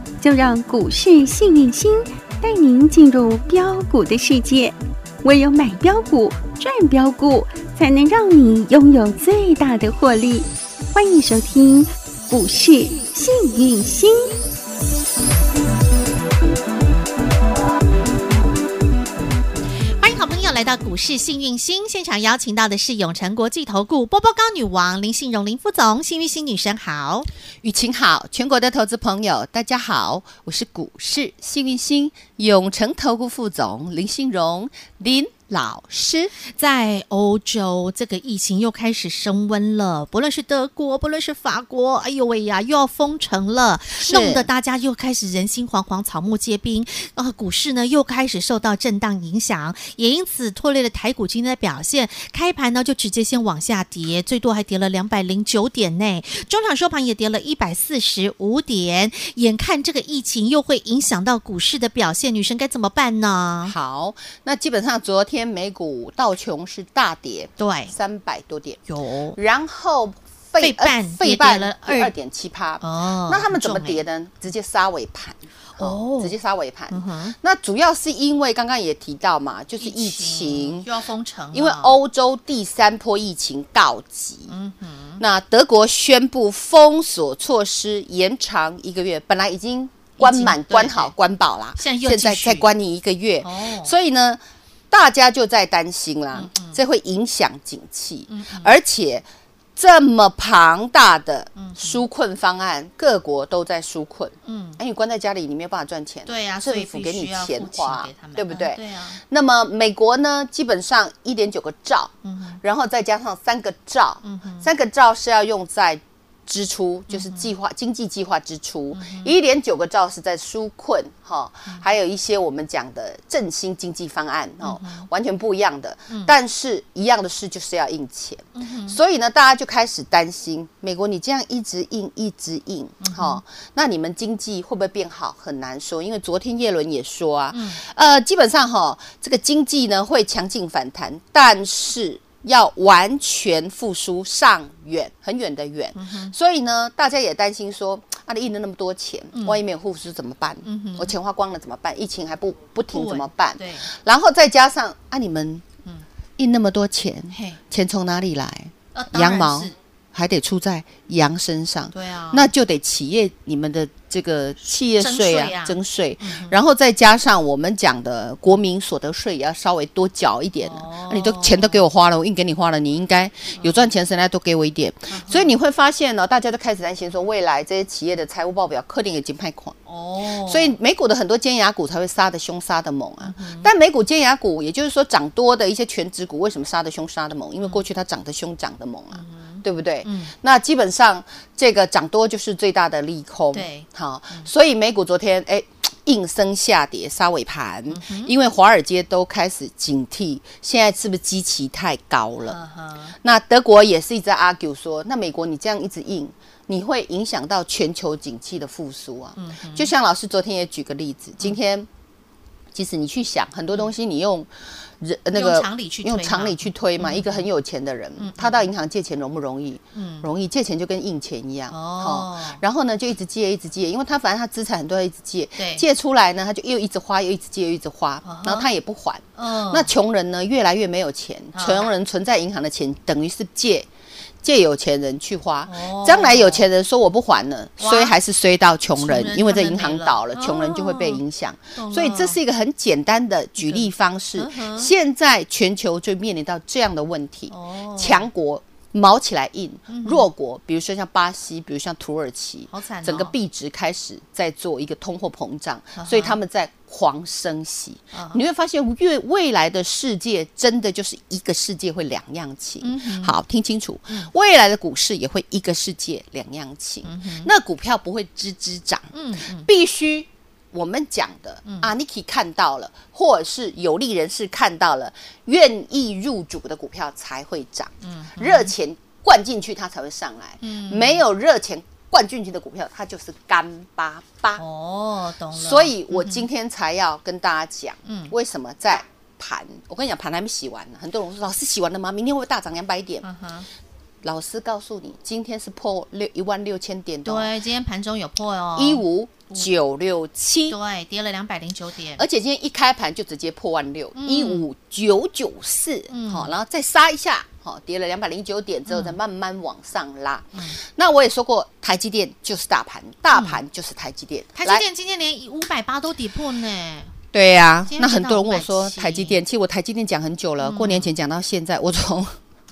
就让股市幸运星带您进入标股的世界，唯有买标股、赚标股，才能让你拥有最大的获利。欢迎收听股市幸运星。欢迎好朋友来到股市幸运星现场，邀请到的是永诚国际投顾波波高女王林信荣林副总，幸运星女神好。雨晴好，全国的投资朋友大家好，我是股市幸运星永诚投顾副总林信荣林老师。在欧洲，这个疫情又开始升温了，不论是德国，不论是法国，哎呦喂呀，又要封城了，弄得大家又开始人心惶惶，草木皆兵。啊、股市呢又开始受到震荡影响，也因此拖累了台股今天的表现。开盘呢就直接先往下跌，最多还跌了两百零九点呢，中场收盘也跌了一百四十五点。眼看这个疫情又会影响到股市的表现，女生该怎么办呢？好，那基本上昨天美股道琼是大跌对，三百多点，有然后费半呃也费跌半了二2点七趴。哦那他们怎么很重欸跌的呢？直接杀尾盘哦直接杀尾盘。嗯哼那主要是因为刚刚也提到嘛，就是疫情哎又要封城啊了，因为欧洲第三波疫情告急，嗯那德国宣布封锁措施延长一个月，本来已经关满已经、对关好、关饱啦，现在又继续再关你一个月，哦嗯所以呢，大家就在担心啦，这会影响景气，而且。这么庞大的纾困方案，各国都在纾困。嗯嗯，哎，你关在家里，你没有办法赚钱。对啊，所以政必府须给你要钱付钱花给他们，对不嗯对？对啊，那么美国呢，基本上一点九个兆，然后再加上三个兆，三个兆是要用在支出，就是计划、经济计划支出，一点九个兆是在纾困哈，还有一些我们讲的振兴经济方案哦，完全不一样的，但是一样的事就是要印钱，所以呢，大家就开始担心，美国你这样一直印一直印，哈、那你们经济会不会变好很难说，因为昨天耶伦也说啊，呃，基本上哈、这个经济呢会强劲反弹，但是。要完全复苏，上远很远的远，所以呢，大家也担心说，啊，你印了那么多钱，万一没有复苏怎么办？我钱花光了怎么办？疫情还不不停怎么办？对，然后再加上啊，你们印那么多钱，嘿，钱从哪里来？呃当然羊毛是还得出在羊身上，对啊，那就得企业你们的这个企业税征嗯啊征税，然后再加上我们讲的国民所得税也要稍微多缴一点、啊哦嗯那你都钱都给我花了，我硬给你花了，你应该有赚钱，谁来都给我一点。所以你会发现呢、大家都开始担心说，未来这些企业的财务报表肯定已经派款。哦，所以美股的很多尖牙股才会杀的凶、杀的猛啊。嗯但美股尖牙股，也就是说涨多的一些全指股，为什么杀的凶、杀的猛？嗯因为过去它涨得凶、涨得猛啊，对不对？那基本上这个涨多就是最大的利空。对嗯好，所以美股昨天哎。应声下跌，杀尾盘，嗯因为华尔街都开始警惕，现在是不是基期太高了？嗯哼，那德国也是一直在 argue 说，那美国你这样一直硬，你会影响到全球景气的复苏啊。嗯就像老师昨天也举个例子，今天其实你去想很多东西，你用人呃那个常理去推嗯用嘛常理去推嘛，一个很有钱的人，嗯他到银行借钱容不容易？容易，借钱就跟印钱一样。哦齁然后呢就一直借一直借，因为他反正他资产很多，他一直借对，啊借出来呢他就又一直花，又一直借，又一直花哈，然后他也不还。嗯，那穷人呢，越来越没有钱，啊穷人存在银行的钱等于是借借有钱人去花哦，将来有钱人说我不还了，哇衰还是衰到穷穷人人，因为这他们银行没了倒了，穷人就会被哦影响懂了，所以这是一个很简单的举例方式嗯哼。现在全球就面临到这样的问题，哦，嗯强国毛起来硬，弱国，比如说像巴西，比如像土耳其好惨哦，嗯整个币值开始在做一个通货膨胀，所以他们在狂升息。你会发现，越未来的世界真的就是一个世界会两样嗯情。好，听清楚，未来的股市也会一个世界两样情。那股票不会吱吱涨，嗯，必须我们讲的、啊，Niki 看到了，或者是有利人士看到了，愿意入主的股票才会涨，嗯热钱灌进去它才会上来，没有热钱灌进去的股票，它就是干巴巴。哦，懂了，嗯所以我今天才要跟大家讲，为什么在盘，我跟你讲，盘还没洗完呢。很多人说老师洗完了吗？明天会不会大涨两百点？嗯老师告诉你，今天是破六一万六千点的、哦，对，啊今天盘中有破哦，一五九六七，对，跌了两百零九点，而且今天一开盘就直接破万六，嗯一五九九四，好，然后再杀一下，好、跌了两百零九点之后再慢慢往上拉。嗯那我也说过，台积电就是大盘，大盘就是台积电，嗯台积来电今天连五百八都跌破呢。对呀、今天那很多人问我跌到说170台积电，其实我台积电讲很久了，嗯过年前讲到现在，我从